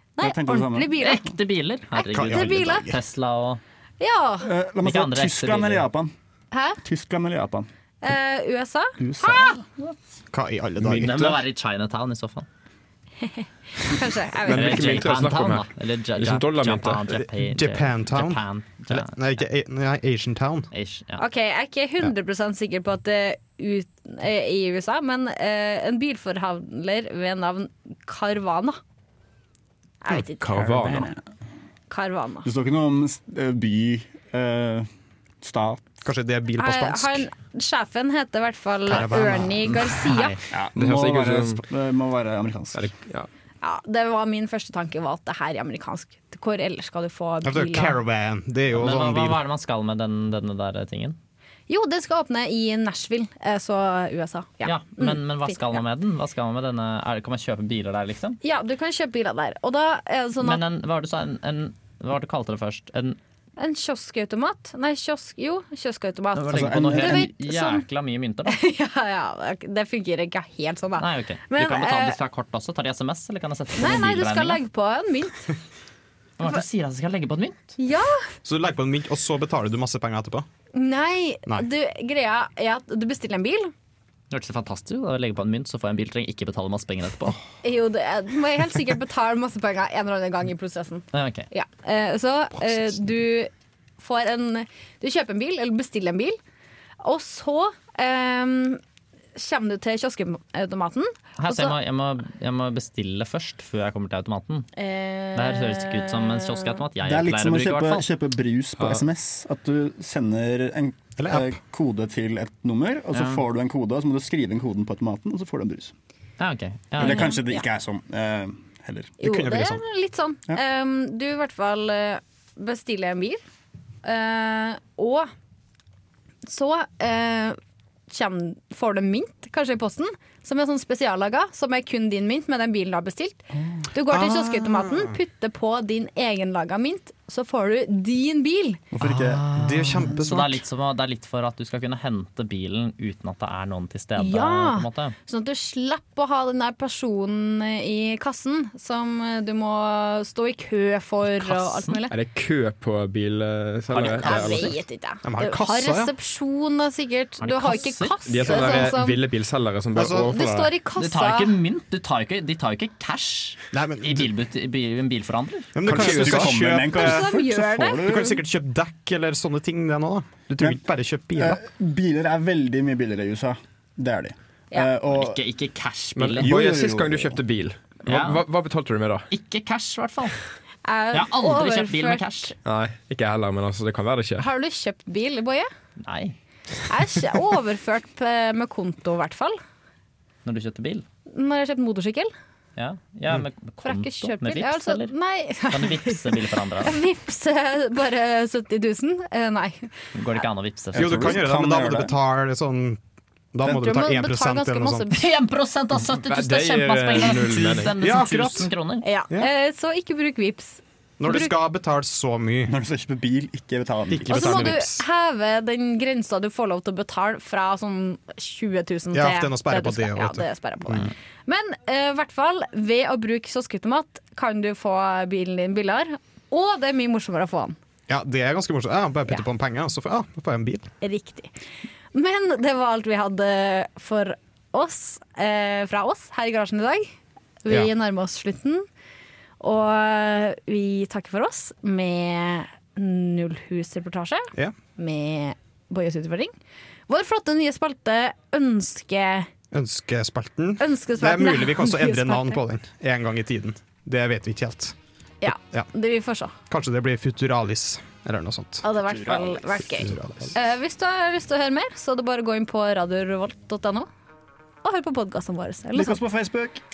Nei, ordentlige biler. Ekte biler. Ekte Herregud. biler. Tesla og Ja. La meg Hvilke få andre Tyskland ekte eller biler? Japan. Hæ? Tyskland eller Japan? Eh, USA? USA. Hva i alle Den må være i Chinatown i så fall. Kanskje. Jeg Men vet hvilke ikke. mynter er det snakk om Japantown, her? da. Eller ja, Liksom ja, dollarmynter? Japan, Japan, Japantown. Japan, ja. Eller- Nei, ikke A- nei, Asian Town. Ish, ja. OK, jeg er ikke 100 sikker på at det er ut, eh, i USA, men eh, en bilforhandler ved navn Carvana. Jeg vet ikke. Caravana. Carvana. Det står ikke noe om eh, by, eh, stat Kanskje det er bil på Eh, spansk? han- sjefen heter i hvert fall Caravana. Ernie Garcia. Ja, det høres må ikke ut være, som- sp- det må være amerikansk. ja. Ja, det var Min første tanke var at det her er amerikansk. Hvor ellers skal du få Ja, for det biler? er Caravan. Det er jo Men hva, sånn hva, hva bil. er det man skal med den, denne der tingen? Jo, det skal åpne i Nashville, eh, så USA. Ja, Mm, men, men hva fint, skal ja. man med den? Hva skal man med denne? Er, det- kan man kjøpe biler der, liksom? Ja, du kan kjøpe biler der. Og da er det sånn at Men en, hva var det du sa? En, en, hva var det du kalte det først? En, En kioskautomat? Nei, kiosk... Jo, kioskautomat. det var legge altså, på en- noe du helt vet, sånn, jækla mye mynter, da. ja, ja, det- det fungerer ikke helt sånn, da. Nei, ok. Men, du kan betale eh, hvis du har kort også. Tar de SMS, eller kan jeg sette på Nei, nei, du skal mobilregninga? legge på en mynt. Hva er det du sier at jeg skal legge på en mynt? Ja! Så du legger på en mynt, og så betaler du masse penger etterpå? Nei, Nei. Du, greia er at du bestiller en bil. Det hørtes fantastisk ut. da. Legge på en mynt, så får jeg en bil. Trenger ikke betale masse penger etterpå. Jo, det er, du må helt sikkert betale masse penger en eller annen gang i prosessen. Ja, ok. Ja. eh, Så eh, du får en Du kjøper en bil, eller bestiller en bil, og så eh, kommer du til kioskautomaten. Her, og så så- jeg, må, jeg, må, jeg må bestille først, før jeg kommer til automaten. Eh, Det her høres ikke ut som en kioskautomat. Jeg Det er litt pleier som å å bruke, i kjøpe, hvert fall. kjøpe brus på Ja. SMS. At du sender en Eller app. eh, kode til et nummer, og så Ja. får du en kode, og så må du skrive inn koden på automaten, og så får du en brus. Ja, ok. Ja, Eller ja. kanskje det ikke er sånn eh, heller. Jo, kunne det bli er sånn. litt sånn. Um, du i hvert fall eh, bestiller en bil, eh, og så eh, kjem, får du en mynt, kanskje i posten, som er sånn spesiallaga, som er kun din mynt med den bilen du har bestilt. Du går til kioskautomaten, putter på din egenlaga mynt, så får du din bil. Hvorfor ikke? Ah. Det er jo Så det er, kjempesmart. litt som, å- det er litt for at du skal kunne hente bilen uten at det er noen til stede. Ja. På en måte. Sånn at du slipper å ha den der personen i kassen som eh, du må stå i kø for og alt mulig. Er det kø på bilselgere? Jeg vet ikke. De Du har kassa, ja. har resepsjon, da, sikkert. Har de Du har kasser? ikke kasse. De er sånne der, eh, sånn som- ville bilselgere som bare Altså, det overfaller står deg. i Du kassa. tar jo ikke mynt, du tar jo ikke, de tar jo ikke cash Nei, men, i, bilbut, i bil, en bilforhandler. Ja, men du kan, Kanskje jo du sikkert kommer med en kjøpe, Kanskje de koffert, så gjør får du kan du sikkert kjøpe dekk eller sånne ting. Det nå, da. Du trenger ikke bare kjøpe biler. Eh, Biler er veldig mye billigere i USA. Det er de. Ja. Eh, og Ikke, ikke cash-biler. Men Jo, jo, jo, Boje, sist gang du jo, jo. kjøpte bil, hva, Ja. hva, hva betalte du med da? Ikke cash, i hvert fall. Er Jeg har aldri kjøpt bil overført- med cash. Nei, ikke jeg heller, men altså, det kan være det skjer. Har du kjøpt bil, Boje? Nei, Jeg er overført p- med eh, konto, i hvert fall. når du kjøpte bil. Når jeg har kjøpt motorsykkel. Ja, Mm. ja med For jeg har ikke konto? kjøpt Med bil. vips, Ja, altså, eller? Nei. Kan du vippse bilforhandlere? Vips eh, bare 70 000? Eh, nei. Går det ikke an å vippse? Jo, du kan gjøre det, men da må du betale sånn Da må du betale 1 eller noe sånt. 1 Mm. av 70 000 det er kjempeanspenger! eh, null mening. 1000 Ja, akkurat. 1000 kroner. Ja. Eh, så ikke bruk vips. Når du Bruk- skal betale så mye Når du skal kjøpe bil, ikke betal med Og så må du vips. heve den grensa du får lov til å betale fra sånn 20 000 til Ja, for det er noe sperre du på det skal- også, Mm. Ja, vet du. det er sperre på det. Men eh, i hvert fall, ved å bruke kioskautomat kan du få bilen din billigere, og det er mye morsommere å få den. Ja, det er ganske morsomt. Ja, bare putte på en penger, og så får, ja, da får jeg en bil. Riktig. Men det var alt vi hadde for oss, eh, fra oss her i garasjen i dag. Vi Ja. nærmer oss slutten, og vi takker for oss med Nullhusreportasje. Ja. med Bojas utfordring. Vår flotte nye spalte Ønske... Ønskespalten. Det er Ønskespalten, mulig vi kan også ja. endre navn på Ønskespalten. den en gang i tiden. Det vet vi ikke helt. Ja, Ja. det vi får se. Kanskje det blir Futuralis eller noe sånt. Hadde i hvert fall vært gøy. Futuralis. Eh, hvis du har lyst til å høre mer, så er det bare å gå inn på radiorevolt.no og hør på podkastene våre. eller Lik oss sånt. på Facebook.